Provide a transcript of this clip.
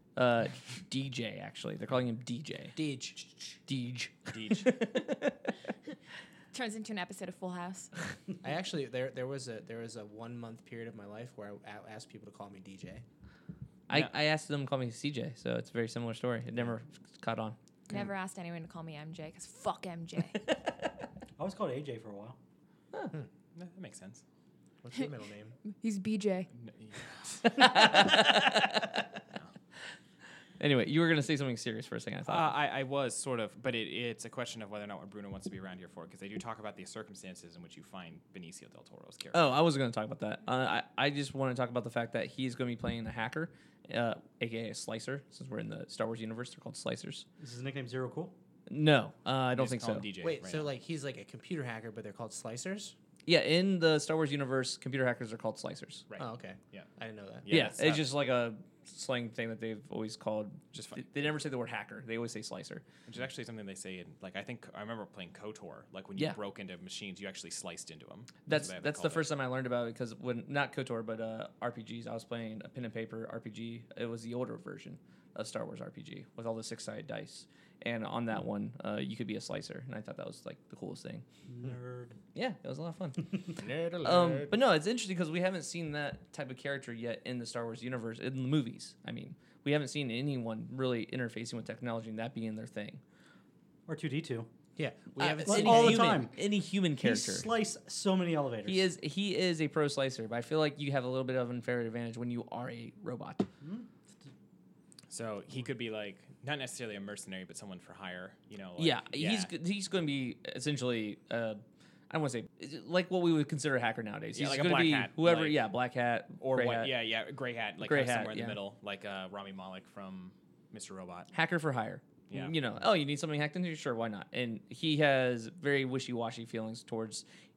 uh, DJ. Actually, they're calling him DJ. Deej. Deej. Deej. Turns into an episode of Full House. I actually there there was a there was a one month period of my life where I a- asked people to call me DJ. I, Yeah. I asked them to call me CJ, so it's a very similar story. It never caught on. Never asked anyone to call me MJ because fuck MJ. I was called AJ for a while. No, that makes sense. What's your middle name? He's BJ. No, yeah. Anyway, you were gonna say something serious for a second. I Uh, thought. I, I was sort of, but it, it's a question of whether or not what Bruno wants to be around here for, because they do talk about the circumstances in which you find Benicio del Toro's character. Oh, I was going to talk about that. Uh, I, I just want to talk about the fact that he's going to be playing a hacker, uh, aka a slicer, since we're in the Star Wars universe. They're called slicers. Is his nickname Zero Cool? No, uh, I don't Just think call so. him DJ Wait, right so now. like he's like a computer hacker, but they're called slicers? yeah, in the Star Wars universe, computer hackers are called slicers. Right. Oh, okay. Yeah. I didn't know that. Yeah, that's it's not- just like a slang thing that they've always called. Just they, fine. they never say the word hacker. They always say slicer. which is actually something they say in like I think I remember playing KOTOR. Like when you Yeah. broke into machines, you actually sliced into them. That's that's the first time I learned about it because when not Kotor but uh, RPGs, I was playing a pen and paper RPG. It was the older version of Star Wars RPG with all the six sided dice, and on that one, uh, you could be a slicer, and I thought that was like the coolest thing. Nerd. Yeah, it was a lot of fun. Nerd um, alert. but no, it's interesting because we haven't seen that type of character yet in the Star Wars universe in the movies. I mean, we haven't seen anyone really interfacing with technology and that being their thing. R two D two. yeah, we Uh, haven't like seen all any the human- time. any human He character. slice so many elevators. He is he is a pro slicer, but I feel like you have a little bit of unfair advantage when you are a robot. So he could be like not necessarily a mercenary, but someone for hire. You know. Like, yeah, he's g- he's going to be essentially uh, I don't want to say is it like what we would consider a hacker nowadays. Yeah, he's like a going to black be hat, whoever, like- yeah, black hat or gray what? hat. Yeah, yeah, gray hat, like Gray kind of hat, somewhere in yeah. the middle, like uh, Rami Malek from Mr. Robot. hacker for hire. Yeah. You know, oh, you need something hacked into? Sure, why not? And he has very wishy washy feelings towards